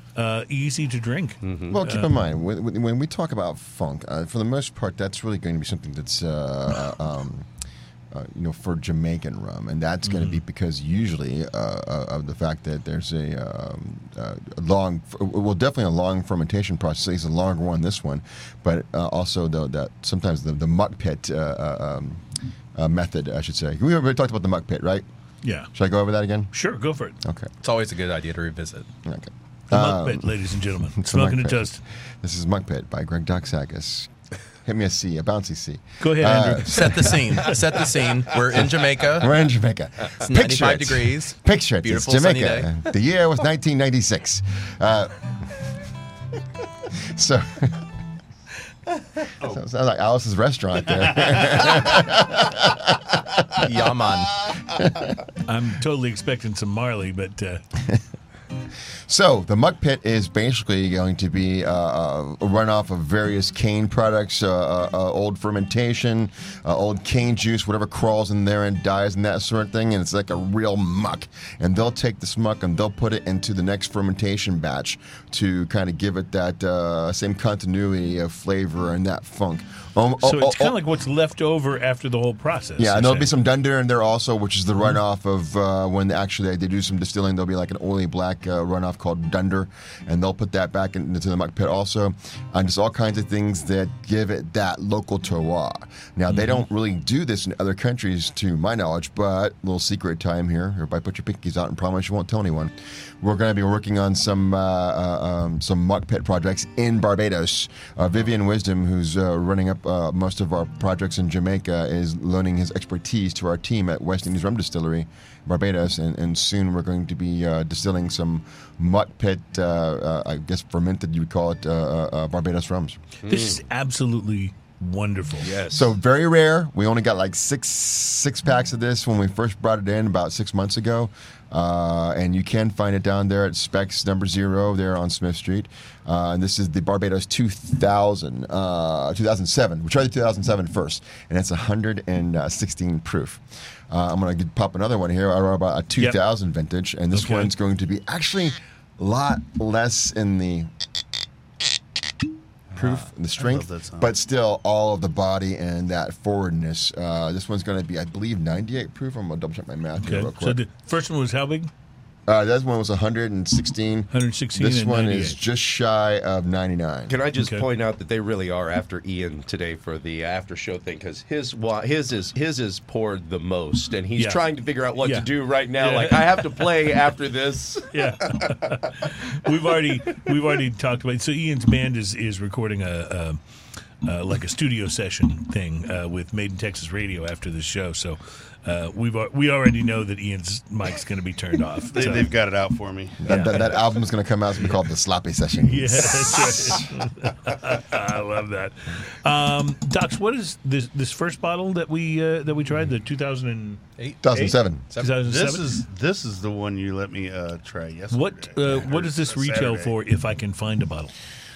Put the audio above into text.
uh, easy to drink. Well, keep in mind when, when when we talk about funk, uh, for the most part, that's really going to be something that's uh, um, uh, you know for Jamaican rum, and that's going to be because usually uh, uh, of the fact that there's a, um, uh, a long, well, definitely a long fermentation process. It's a longer one this one, but uh, also though that sometimes the the muck pit uh, uh, um, uh, method, I should say. We already talked about the muck pit, right? Yeah, Should I go over that again? sure, go for it. Okay. it's always a good idea to revisit. Okay. Muck pit, ladies and gentlemen, the smoking a Muck Pit. toast. This is Muck Pit by Greg Doxakis. Hit me a C, a bouncy C. Uh, Go ahead, Andrew. Set the scene. Set the scene. We're in Jamaica. We're in Jamaica. It's Picture 95 it. degrees. Picture it. Beautiful it's sunny Jamaica. Uh, The year was 1996. Uh, so. Oh. Sounds like Alice's restaurant there. Yaman. I'm totally expecting some Marley, but uh, So the muck pit is basically going to be uh, a runoff of various cane products, uh, uh, uh, old fermentation, uh, old cane juice, whatever crawls in there and dies and that sort of thing. And it's like a real muck. And they'll take this muck and they'll put it into the next fermentation batch to kind of give it that uh, same continuity of flavor and that funk. Um, So it's oh, oh, kind oh. of like what's left over after the whole process. Yeah, and there'll be essentially. some dunder in there also, which is the runoff of uh, when actually they do some distilling. There'll be like an oily black uh, runoff called dunder, and they'll put that back in- into the muck pit also. And just all kinds of things that give it that local terroir. Now, they don't really do this in other countries, to my knowledge, but little secret time here. If I put your pinkies out and promise you won't tell anyone, we're going to be working on some uh, uh, um, some muck pit projects in Barbados. Uh, Vivian Wisdom, who's uh, running up uh, most of our projects in Jamaica, is loaning his expertise to our team at West Indies Rum Distillery, Barbados, and, and soon we're going to be uh, distilling some muck pit, uh, uh, I guess fermented, you would call it, uh, uh, uh, Barbados rums. This is absolutely wonderful. Yes. So very rare. We only got like six six packs of this when we first brought it in about six months ago, uh, and you can find it down there at Specs Number Zero there on Smith Street. Uh, and this is the Barbados 2000, uh, 2007. We tried the 2007 first, and it's 116 proof. Uh, I'm gonna get, pop another one here. I wrote about a 2000 vintage, and this Okay. one's going to be actually a lot less in the proof, Ah, the strength, that sound. but still all of the body and that forwardness. Uh, this one's going to be, I believe, 98 proof. I'm going to double check my math here real Okay. So quick. the first one was how big? uh, that one was 116. 116 This and one 98. is just shy of 99. Can I just Okay. point out that they really are after Ian today for the after show thing because his wa- his is his is poured the most, and he's Yeah. trying to figure out what Yeah. to do right now. Yeah. Like I have to play after this. Yeah, we've already we've already talked about. It. So Ian's band is is recording a, a uh, like a studio session thing uh, with Made in Texas Radio after the show. So uh, we've al- we already know that Ian's mic's going to be turned off. They, So- they've got it out for me. That, that, that album is going to come out. It's going to be called The Sloppy Session. Yeah, that's right. I love that. Um, Docs, what is this this first bottle that we uh, that we tried? The 2000 and, Eight, 2007. Yep. 2007? This is this is the one you let me uh, try yesterday. what uh, what does this Or retail Saturday. for if I can find a bottle?